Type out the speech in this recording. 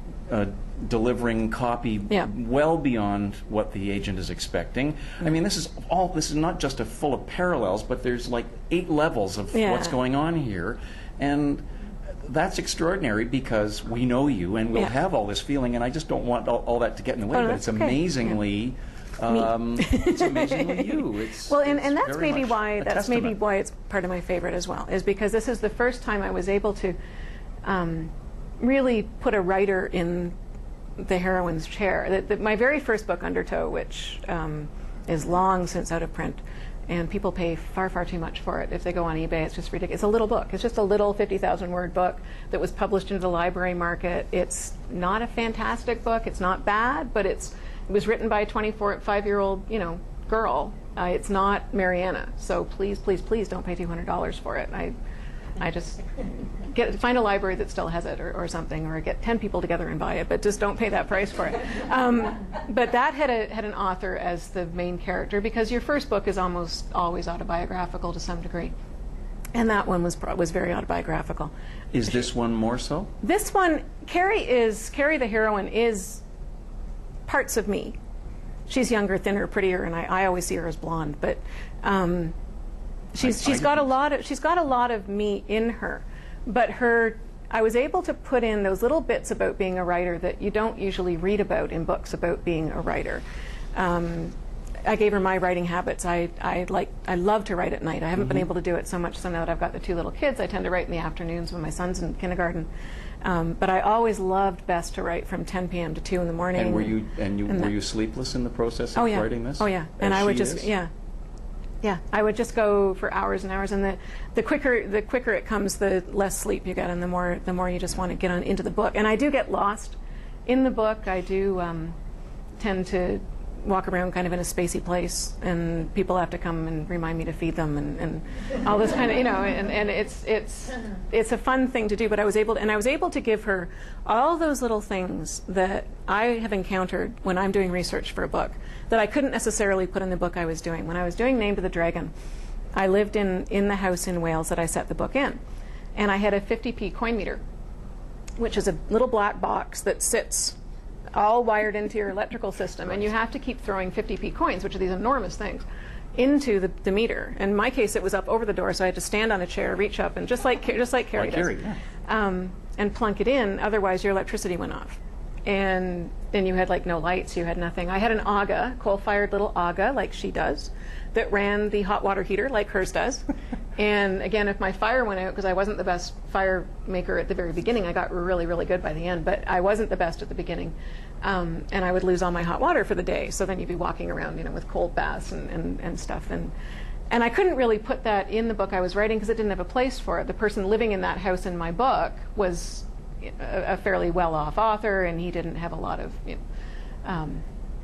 uh, delivering copy Yeah. well beyond what the agent is expecting. I mean, this is all. This is not just a full of parallels, but there's like eight levels of Yeah. what's going on here, and that's extraordinary because we know you and we'll Yeah. have all this feeling, and I just don't want all, all that to get in the way. Oh, but it's okay. amazingly. Um, it's amazingly you. It's, Well, and, and that's maybe why that's maybe why it's part of my favorite as well. Is because this is the first time I was able to um, really put a writer in the heroine's chair. My very first book, Undertow, which um, is long since out of print, and people pay far, far too much for it. If they go on eBay, it's just ridiculous. It's a little book. It's just a little 50,000 word book that was published into the library market. It's not a fantastic book. It's not bad, but it's it was written by a 24, five-year-old, you know, girl. Uh, it's not Mariana. So please, please, please don't pay $200 for it. I, I just get find a library that still has it or, or something, or get 10 people together and buy it, but just don't pay that price for it. Um, but that had, a, had an author as the main character because your first book is almost always autobiographical to some degree. And that one was, was very autobiographical. Is this one more so? This one, Carrie is, Carrie the heroine is parts of me. She's younger, thinner, prettier, and I, I always see her as blonde, but um, she's, I- she's I got a lot of, she's got a lot of me in her. But her, I was able to put in those little bits about being a writer that you don't usually read about in books about being a writer. Um, I gave her my writing habits. I, I like I love to write at night. I haven't been able to do it so much so now that I've got the two little kids. I tend to write in the afternoons when my son's in kindergarten. Um, but I always loved best to write from 10 p.m. to 2 in the morning. And were you and you and were you sleepless in the process of oh yeah writing this? oh yeah and I would just is? yeah yeah. I would just go for hours and hours and the the quicker the quicker it comes the less sleep you get and the more the more you just want to get on into the book. And I do get lost in the book. I do um, tend to walk around kind of in a spacey place, and people have to come and remind me to feed them, and, and all this kind of, you know, and, and it's it's it's a fun thing to do. But I was able, to, and I was able to give her all those little things that I have encountered when I'm doing research for a book that I couldn't necessarily put in the book I was doing. When I was doing Named of the Dragon, I lived in in the house in Wales that I set the book in, and I had a 50p coin meter, which is a little black box that sits all wired into your electrical system, and you have to keep throwing 50p coins, which are these enormous things, into the, the meter. In my case, it was up over the door, so I had to stand on a chair, reach up, and just like just like Carrie Like does, Carrie, yeah. um, and plunk it in. Otherwise, your electricity went off, and then you had like no lights, you had nothing. I had an Aga, coal-fired little Aga, like she does, that ran the hot water heater like hers does. And again, if my fire went out, because I wasn't the best fire maker at the very beginning, I got really, really good by the end, but I wasn't the best at the beginning. Um, and I would lose all my hot water for the day. So then you'd be walking around, you know, with cold baths and, and, and stuff. And and I couldn't really put that in the book I was writing because it didn't have a place for it. The person living in that house in my book was a, a fairly well-off author, and he didn't have a lot of you know, um,